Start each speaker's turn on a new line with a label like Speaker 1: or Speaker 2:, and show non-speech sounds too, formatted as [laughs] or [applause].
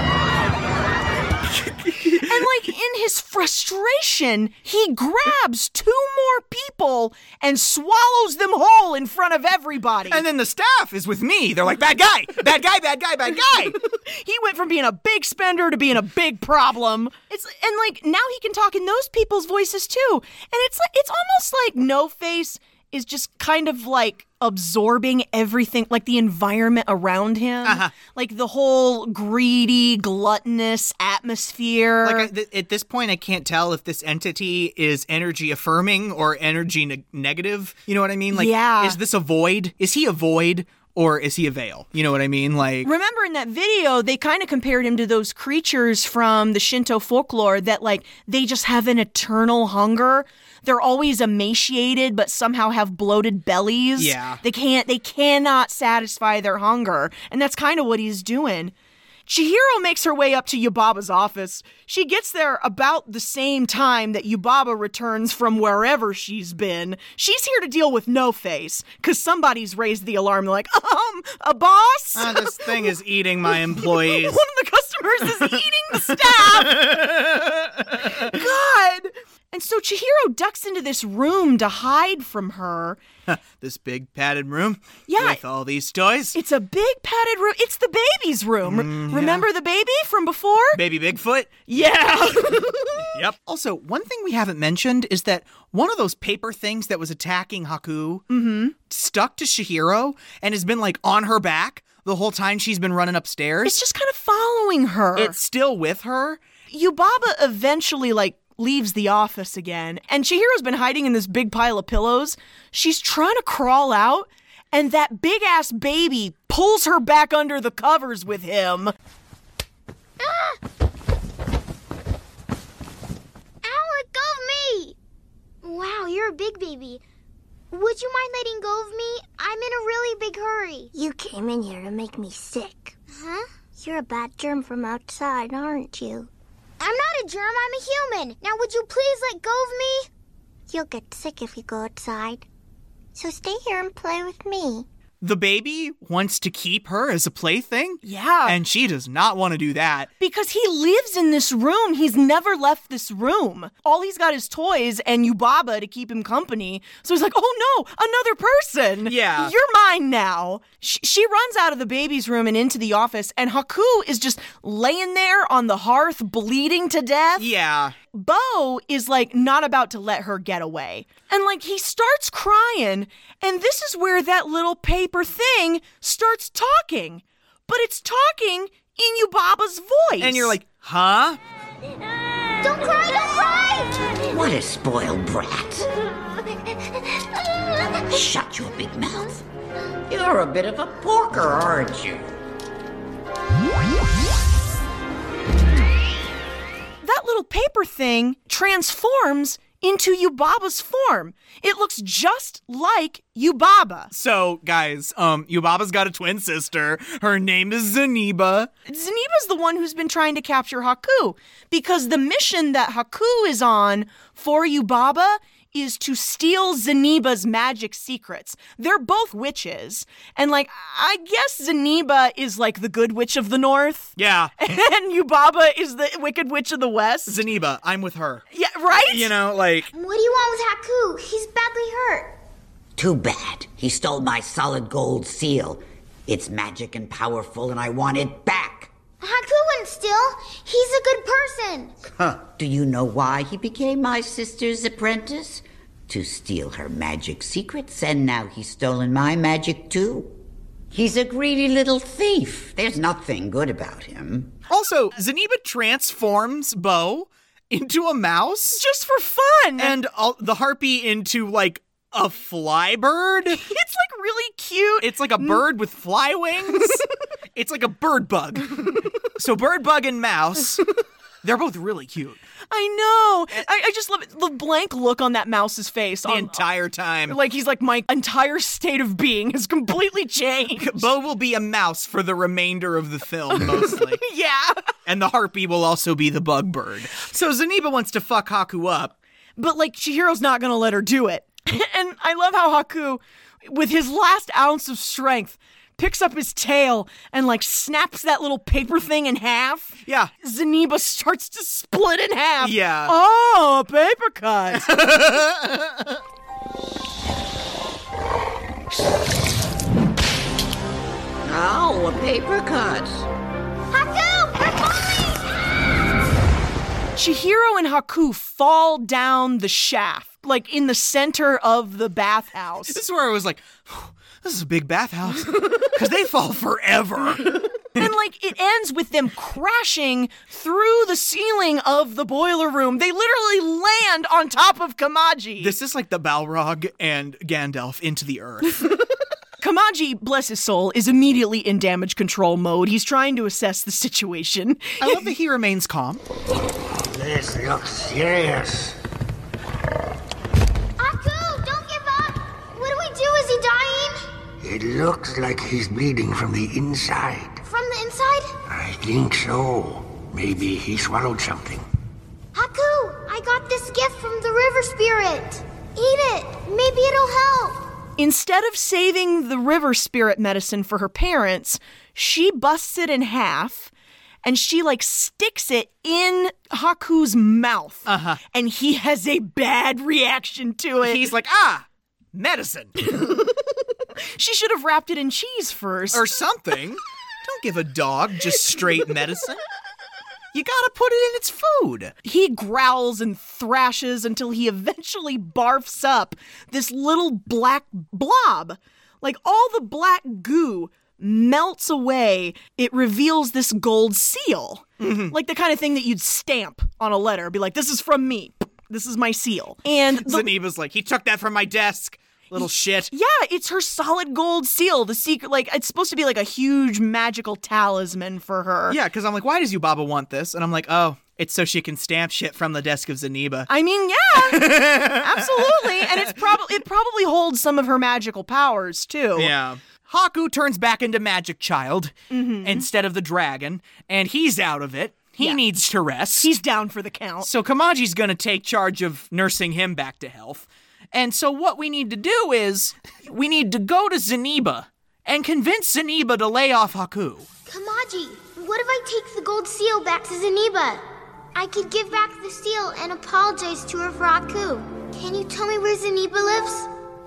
Speaker 1: and like in his frustration, he grabs two more people and swallows them whole in front of everybody. [laughs]
Speaker 2: And then the staff is with me. They're like, bad guy, bad guy, bad guy, bad guy.
Speaker 1: he went from being a big spender to being a big problem. It's and like now he can talk in those people's voices too. And it's like it's almost like no face is just kind of like absorbing everything, like the environment around him,
Speaker 2: uh-huh.
Speaker 1: like the whole greedy, gluttonous atmosphere.
Speaker 2: [laughs] Like I, th- at this point, I can't tell if this entity is energy affirming or energy ne- negative. You know what I mean? Like,
Speaker 1: yeah.
Speaker 2: is this a void? Is he a void? Or is he a veil? You know what I mean? Like
Speaker 1: Remember in that video they kind of compared him to those creatures from the Shinto folklore that like they just have an eternal hunger they're always emaciated but somehow have bloated bellies.
Speaker 2: Yeah.
Speaker 1: They can't they cannot satisfy their hunger. And that's kind of what he's doing. Chihiro makes her way up to Yubaba's office. She gets there about the same time that Yubaba returns from wherever she's been. She's here to deal with No Face, because somebody's raised the alarm. They're like, [laughs] um, a boss?
Speaker 2: Uh, this thing is eating my employees.
Speaker 1: [laughs] One of the customers is eating the [laughs] staff. God. And so Chihiro ducks into this room to hide from her.
Speaker 2: this big padded room?
Speaker 1: Yeah.
Speaker 2: With all these toys?
Speaker 1: It's a big padded room. It's the baby's room. Mm, yeah. Remember the baby from before?
Speaker 2: Baby Bigfoot?
Speaker 1: Yeah.
Speaker 2: yep. Also, one thing we haven't mentioned is that one of those paper things that was attacking Haku
Speaker 1: mm-hmm.
Speaker 2: stuck to Shihiro and has been like on her back the whole time she's been running upstairs.
Speaker 1: [laughs] It's just kind of following her.
Speaker 2: It's still with her.
Speaker 1: Yubaba eventually like leaves the office again, and Chihiro's been hiding in this big pile of pillows. She's trying to crawl out, and that big ass baby pulls her back under the covers with him.
Speaker 3: Ah! Ow, let go of me! Wow, you're a big baby. Would you mind letting go of me? I'm in a really big hurry.
Speaker 4: You came in here to make me sick.
Speaker 3: Huh?
Speaker 4: You're a bad germ from outside, aren't you?
Speaker 3: I'm not a germ, I'm a human. Now, would you please let go of me?
Speaker 4: You'll get sick if you go outside. So stay here and play with me.
Speaker 2: The baby wants to keep her as a plaything.
Speaker 1: Yeah.
Speaker 2: And she does not want to do that.
Speaker 1: Because he lives in this room. He's never left this room. All he's got is toys and Yubaba to keep him company. So he's like, oh no, another person.
Speaker 2: Yeah.
Speaker 1: You're mine now. Sh- she runs out of the baby's room and into the office, and Haku is just laying there on the hearth, bleeding to death.
Speaker 2: Yeah.
Speaker 1: Bo is like not about to let her get away. And like he starts crying, and this is where that little paper thing starts talking. But it's talking in Yubaba's voice.
Speaker 2: And you're like, huh?
Speaker 3: Don't cry, don't cry!
Speaker 5: What a spoiled brat. Shut your big mouth. You're a bit of a porker, aren't you?
Speaker 1: That little paper thing transforms into Yubaba's form. It looks just like Yubaba.
Speaker 2: So, guys, um, Yubaba's got a twin sister. Her name is Zaniba.
Speaker 1: Zaniba's the one who's been trying to capture Haku because the mission that Haku is on for Yubaba is to steal Zaniba's magic secrets. They're both witches. And like I guess Zaniba is like the good witch of the north [laughs]
Speaker 2: Yeah.
Speaker 1: and Yubaba is the wicked witch of the west.
Speaker 2: Zaniba, I'm with her.
Speaker 1: Yeah, right?
Speaker 2: You know, like.
Speaker 3: What do you want with Haku? He's badly hurt.
Speaker 5: Too bad. He stole my solid gold seal. It's magic and powerful, and I want it back.
Speaker 3: Haku wouldn't steal. He's a good person.
Speaker 5: Huh. Do you know why he became my sister's apprentice? To steal her magic secrets, and now he's stolen my magic too. He's a greedy little thief. There's nothing good about him.
Speaker 2: Also, Zaniba transforms Bo into a mouse
Speaker 1: just for fun,
Speaker 2: and all, the harpy into like a fly
Speaker 1: [laughs]
Speaker 2: bird. It's
Speaker 1: like really cute. Mm.
Speaker 2: It's like a bird with fly
Speaker 1: [laughs]
Speaker 2: wings. it's like a bird bug. so bird bug and mouse, they're both really cute.
Speaker 1: I know. I, I just love it. the blank look on that mouse's face the
Speaker 2: entire time.
Speaker 1: Um, Like he's like my entire state of being
Speaker 2: [laughs]
Speaker 1: has completely changed. [laughs]
Speaker 2: Bo will be a mouse for the remainder of the film,
Speaker 1: [laughs]
Speaker 2: mostly.
Speaker 1: yeah.
Speaker 2: and the harpy will also be the bug bird. So Zaniba wants to fuck Haku up.
Speaker 1: But like Chihiro's not gonna let her do it. [laughs] and I love how Haku, with his last ounce of strength, picks up his tail and like snaps that little paper thing in half.
Speaker 2: Yeah.
Speaker 1: Zaniba starts to split in half.
Speaker 2: Yeah.
Speaker 1: Oh, paper cut.
Speaker 5: Oh, a paper cut.
Speaker 1: Chihiro and Haku fall down the shaft, like in the center of the
Speaker 2: [laughs]
Speaker 1: bathhouse.
Speaker 2: This is where I was like, this is a big [laughs] bathhouse. Because they fall forever.
Speaker 1: and like it ends with them crashing through the ceiling of the boiler room. They literally land on top of Kamaji.
Speaker 2: This is like the Balrog and Gandalf into the earth.
Speaker 1: Kamaji, bless his soul, is immediately in damage control mode. He's trying to assess the situation.
Speaker 2: I love that he remains calm.
Speaker 6: This looks serious.
Speaker 3: Haku, don't give up. What do we do? Is he dying?
Speaker 6: It looks like he's bleeding from the inside.
Speaker 3: From the inside?
Speaker 6: I think so. Maybe he swallowed something.
Speaker 3: Haku, I got this gift from the river spirit. Eat it. Maybe it'll help.
Speaker 1: Instead of saving the river spirit medicine for her parents, she busts it in half and she like sticks it in Haku's mouth. Uh-huh. And he has a bad reaction to it.
Speaker 2: He's like, ah, medicine.
Speaker 1: she should have wrapped it in cheese first.
Speaker 2: Or something. Don't give a dog just straight medicine. You gotta put it in its food.
Speaker 1: He growls and thrashes until he eventually barfs up this little black blob. Like all the black goo melts away, it reveals this gold seal. Like the kind of thing that you'd stamp on a letter, be like, this is from me. This is my seal. And the-
Speaker 2: Zaniba's like, he took that from my desk. Little shit.
Speaker 1: yeah, it's her solid gold seal, the secret like it's supposed to be like a huge magical talisman for her.
Speaker 2: Yeah, because I'm like, why does Yubaba want this? And I'm like, oh, it's so she can stamp shit from the desk of Zaniba.
Speaker 1: I mean, yeah, absolutely, and it's probably it probably holds some of her magical powers too.
Speaker 2: yeah. Haku turns back into Magic Child instead of the dragon, and he's out of it. He
Speaker 1: Mm-hmm. Yeah.
Speaker 2: needs to rest.
Speaker 1: he's down for the count.
Speaker 2: So Kamaji's going to take charge of nursing him back to health. And so what we need to do is we need to go to Zaniba and convince Zaniba to lay off Haku.
Speaker 3: Kamaji, what if I take the gold seal back to Zaniba? I could give back the seal and apologize to her for Haku. Can you tell me where Zaniba lives?